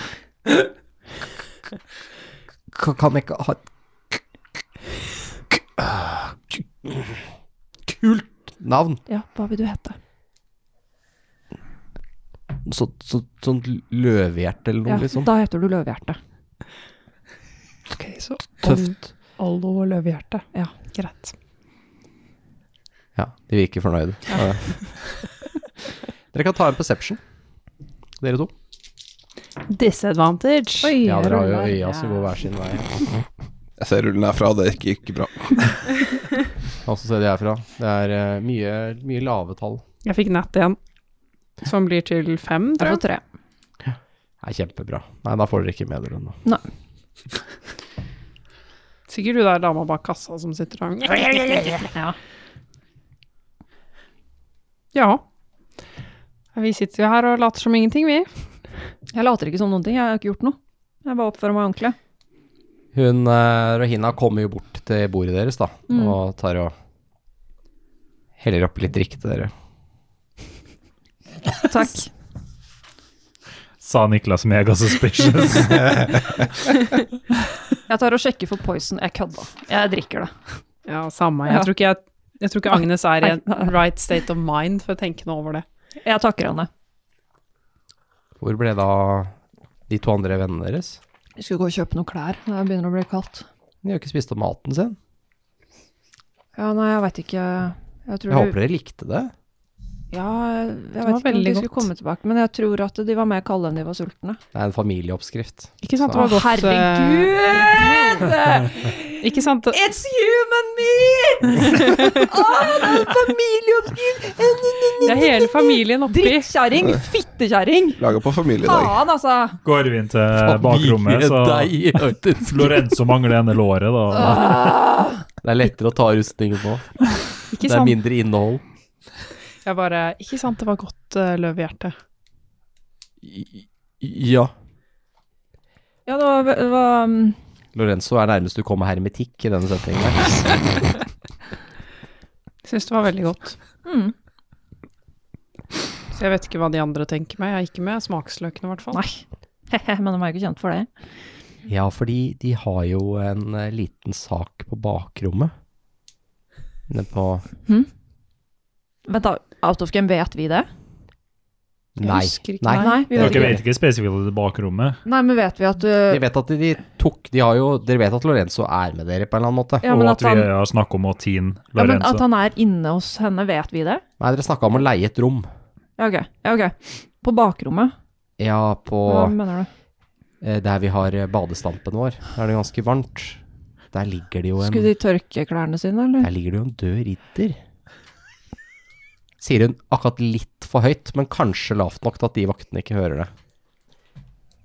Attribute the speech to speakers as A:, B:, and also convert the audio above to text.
A: Ka- Kan jeg ikke ha Kult navn!
B: Ja, hva vil du hete?
A: Så, så, sånn løvehjerte eller noe,
B: Ja,
A: liksom.
B: da heter du Løvehjerte.
C: Ok, så
A: Tøft.
C: Ollo og løvehjerte.
B: Ja.
C: greit.
A: Ja, de virker fornøyde. dere kan ta en perception, dere to.
C: Disadvantage. Oi.
A: Ja, dere har jo øya som går hver sin vei.
D: Jeg ser rullen herfra, det gikk ikke bra.
A: Og så ser de herfra. Det er eh, mye, mye lave tall.
C: Jeg fikk natt igjen, som blir til fem,
B: Jeg
C: tror jeg.
B: får tre.
A: Det er kjempebra. Nei, da får dere ikke med dere noe.
C: Sikkert du der dama bak kassa som sitter der. Ja. ja. Vi sitter jo her og later som ingenting, vi.
B: Jeg later ikke som noen ting. Jeg har ikke gjort noe. Jeg bare oppfører meg ordentlig.
A: Hun eh, Rohina kommer jo bort til bordet deres, da,
B: Mm.
A: og tar og heller oppi litt drikke til dere.
B: Takk.
E: Sa Niklas mega suspicious.
B: Jeg tar og sjekker for poison. Jeg kødda. Jeg drikker det.
C: Ja, samme. Jeg
B: Ja.
C: tror ikke, jeg, jeg tror ikke Agnes er i
B: Nei.
C: en right state of mind for å tenke noe over det.
B: Jeg takker henne.
A: Hvor ble da de to andre vennene deres?
B: Vi skulle gå og kjøpe noen klær. Det begynner å bli kaldt.
A: De har ikke spist opp maten sin.
B: Ja, nei, jeg veit ikke. Jeg tror
A: Jeg håper dere likte det.
B: Ja,
C: var
B: jeg vet ikke om de
C: veldig
B: skulle
C: godt.
B: komme tilbake, men jeg tror at de var mer kalde enn de var sultne.
A: Det er en familieoppskrift.
C: Ikke sant, det
A: Så-
C: var godt. eh,
B: Herregud!
C: Ikke sant, det-
B: It's human meat! Å, det er familieoppskrift!
C: det er hele familien oppi.
B: Drittkjerring! Fittekjerring!
D: Laga på familiedag.
B: Faen, altså!
E: Går vi inn til Eh, bakrommet, så Lorenzo mangler ene låret, da.
A: Det er lettere å ta rustningen nå.
C: Ikke
A: Det er
C: sant,
A: mindre innhold.
C: jeg bare, ikke sant det var godt eh, løvehjerte.
A: Ja.
B: Ja, det var, det var um,
A: Lorenzo er nærmest du kommer hermetikk i denne setningen. her.
C: Syns det var veldig godt.
B: mm,
C: Så jeg vet ikke hva de andre tenker med. Jeg er ikke med smaksløkene, i hvert fall.
B: Nei. Hehe, men de er jo ikke kjent for det.
A: Ja, fordi de har jo en eh, liten sak på bakrommet. Inne på
B: Vent da, Out of Game, vet vi det?
C: Jeg
A: Nei.
C: husker ikke.
A: Nei.
B: Nei, vi vet
E: Dere
B: ikke.
E: vet ikke spesifikt det bakrommet.
B: Nei, men vet vi at eh, du
A: De vet at de tok De har jo Dere vet at Lorenzo er med dere på en eller annen måte?
B: Ja,
E: og
B: men
E: at,
B: at han,
E: vi har snakket om å tine
B: ja, men at
E: Lorenzo.
B: han er inne hos henne, vet vi det?
A: Nei, dere snakka om å leie et rom.
B: Ja, ok. Ja, ok. På bakrommet,
A: Ja, på
B: hva mener du?
A: eh, der vi har eh, badestampen vår. Der er det ganske varmt. Der ligger det jo en
B: Skulle de tørke klærne sine, eller?
A: Der ligger det jo en død ridder. Sier hun akkurat litt for høyt, men kanskje lavt nok til at de vaktene ikke hører det.